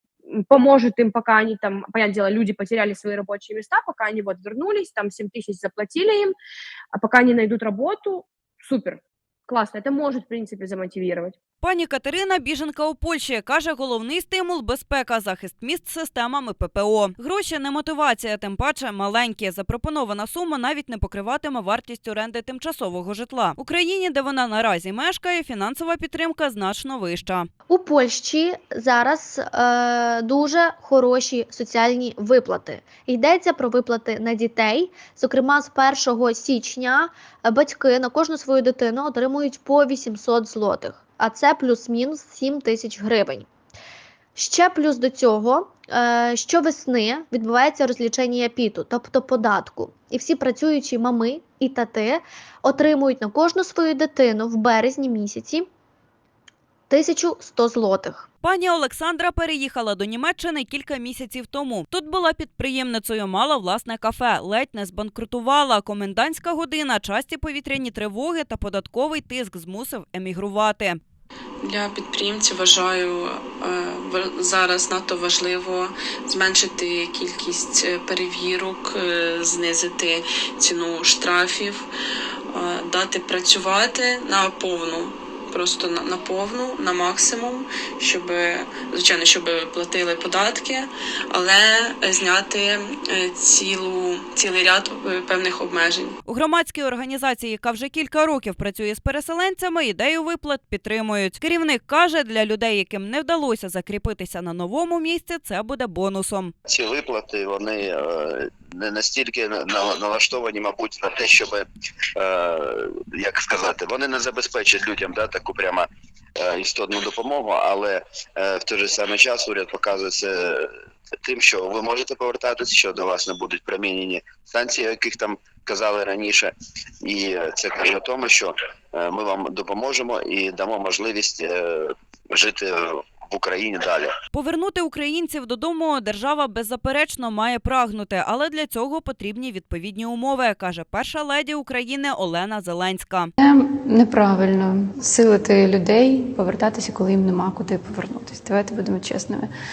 поможет им, пока они там, понятное дело, люди потеряли свои рабочие места, пока они вот вернулись, там 7 тысяч заплатили им, а пока они найдут работу, супер, классно, это может, в принципе, замотивировать. Пані Катерина, біженка у Польщі, каже, головний стимул безпека, захист міст системами ППО. Гроші не мотивація, тим паче маленькі. Запропонована сума навіть не покриватиме вартість оренди тимчасового житла. Україні, де вона наразі мешкає, фінансова підтримка значно вища. У Польщі зараз е, дуже хороші соціальні виплати. Йдеться про виплати на дітей. Зокрема, з 1 січня е, батьки на кожну свою дитину отримують по 800 злотих, а це плюс-мінус 7 тисяч гривень. Ще плюс до цього, е, щовесни відбувається розлічення піту, тобто податку. І всі працюючі мами і тати отримують на кожну свою дитину в березні місяці 1100 злотих. Пані Олександра переїхала до Німеччини кілька місяців тому. Тут була підприємницею, мала власне кафе, ледь не збанкрутувала. Комендантська година, часті повітряні тривоги та податковий тиск змусив емігрувати. Для підприємців вважаю е, зараз надто важливо зменшити кількість е, перевірок, е, знизити ціну штрафів, дати працювати на повну. Просто на, на повну, на максимум, щоб звичайно, щоб платили податки, але зняти е, цілу цілий ряд е, певних обмежень. У громадській організації, яка вже кілька років працює з переселенцями, ідею виплат підтримують. Керівник каже, для людей, яким не вдалося закріпитися на новому місці, це буде бонусом. ці виплати вони е, не настільки на- на- налаштовані, мабуть, на те, щоб е, як сказати, вони не забезпечать людям да, таку прямо е, істотну допомогу, але е, в той же самий час уряд показує це тим, що ви можете повертатися, що до вас не будуть промінені станції, яких там казали раніше, і це каже тому, що е, ми вам допоможемо і дамо можливість жити в Україні далі. Повернути українців додому держава беззаперечно має прагнути, але для цього потрібні відповідні умови, каже перша леді України Олена Зеленська. Це неправильно силити людей повертатися, коли їм нема куди повернутися. Давайте будемо чесними.